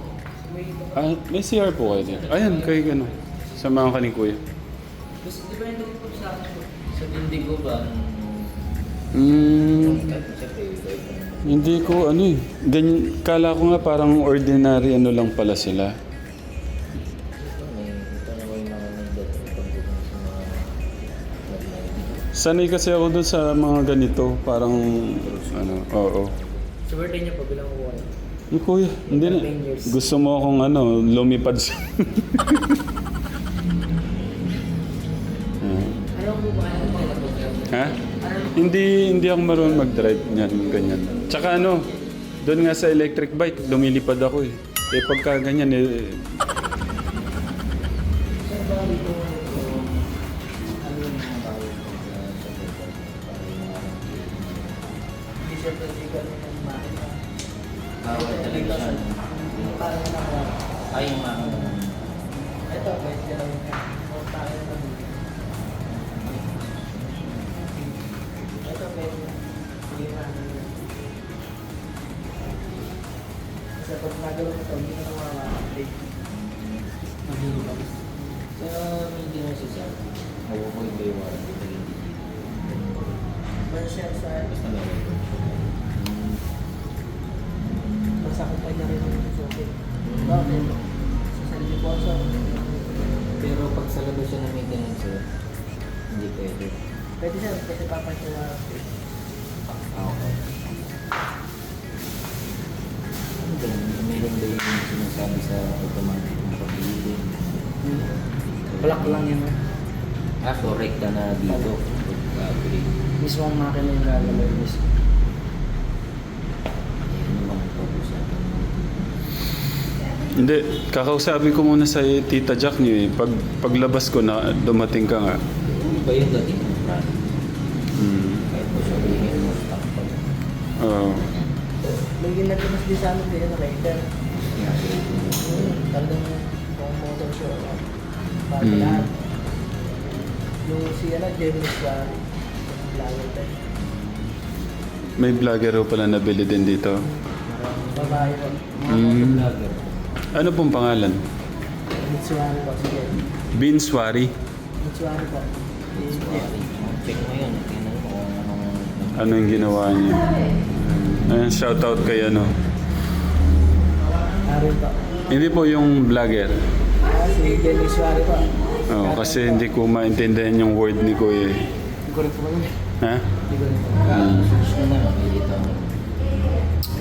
Ah, may CR po kayo dito. Ayan, kay ano, samahan ka ni Kuya. Ba yung po sa akin po? Sa Indigo ba? Mm, hindi ko ano eh. Ganyan, kala ko nga parang ordinary ano lang pala sila. Mga sa mga. Sanay kasi ako dun sa mga ganito, parang ano, oo. Sa birthday niya po, bilang kayo. Yung kuya, hindi na. Gusto mo akong ano, lumipad sa... Ha? Hindi hindi ako marunong mag-drive niyan, ganyan. Tsaka ano, doon nga sa electric bike, lumilipad ako eh. Eh pagka ganyan eh, Sir, ba Parang nakawa. Ay, yung mga Ito, ka yung tayo na Ito, na. Kasi pag nagalaw mo ito, hindi ka na makaka-update. Maghihilap. Sa maintenance siya, mabubuhay ba yung warranty hindi dito? Meron siya sa Basta meron. Masakit niya rin yung suki. Bakit? Sa sarili po siya. Pero pag sa labas siya ng maintenance, sir, hindi pwede. Pwede siya, kasi papa siya na Ah, okay. Yun? Meron ba yung sinasabi sa automatic ng pag-ibig? Black lang yun. Ah, so recta na dito. Mismo ang makina yung gagalaw mismo. Yan yung mga pag-usapan. Hindi. Kakausapin ko muna sa Tita Jack niyo eh. Pag, paglabas ko na dumating ka nga. Iba yung dating ng brand. Hmm. Kahit po sabihin mo, stock pa. Oo. May ginagamas din sa amin din yung rider. Mo. Hmm, talagang pang motor show. Bago Mm. lahat. Yung si ano, Gemini ba? Lago tayo. May vlogger ho pala nabili din dito. Babae po. Mga Mm. vlogger. Ano pong pangalan? Mitsuhari po. Sige. Binswari. Mitsuhari po. Check mo yun. Tingnan mo kung anong... Ano yung ginawa niya? Ayan, shoutout kay ano. Arin po. Hindi po yung vlogger. Ah, si po. Oh, kasi hindi ko maintindihan yung word ni Kuya. eh. Hindi ko rin po. Ha? Hindi ko rin po. Hmm. Na.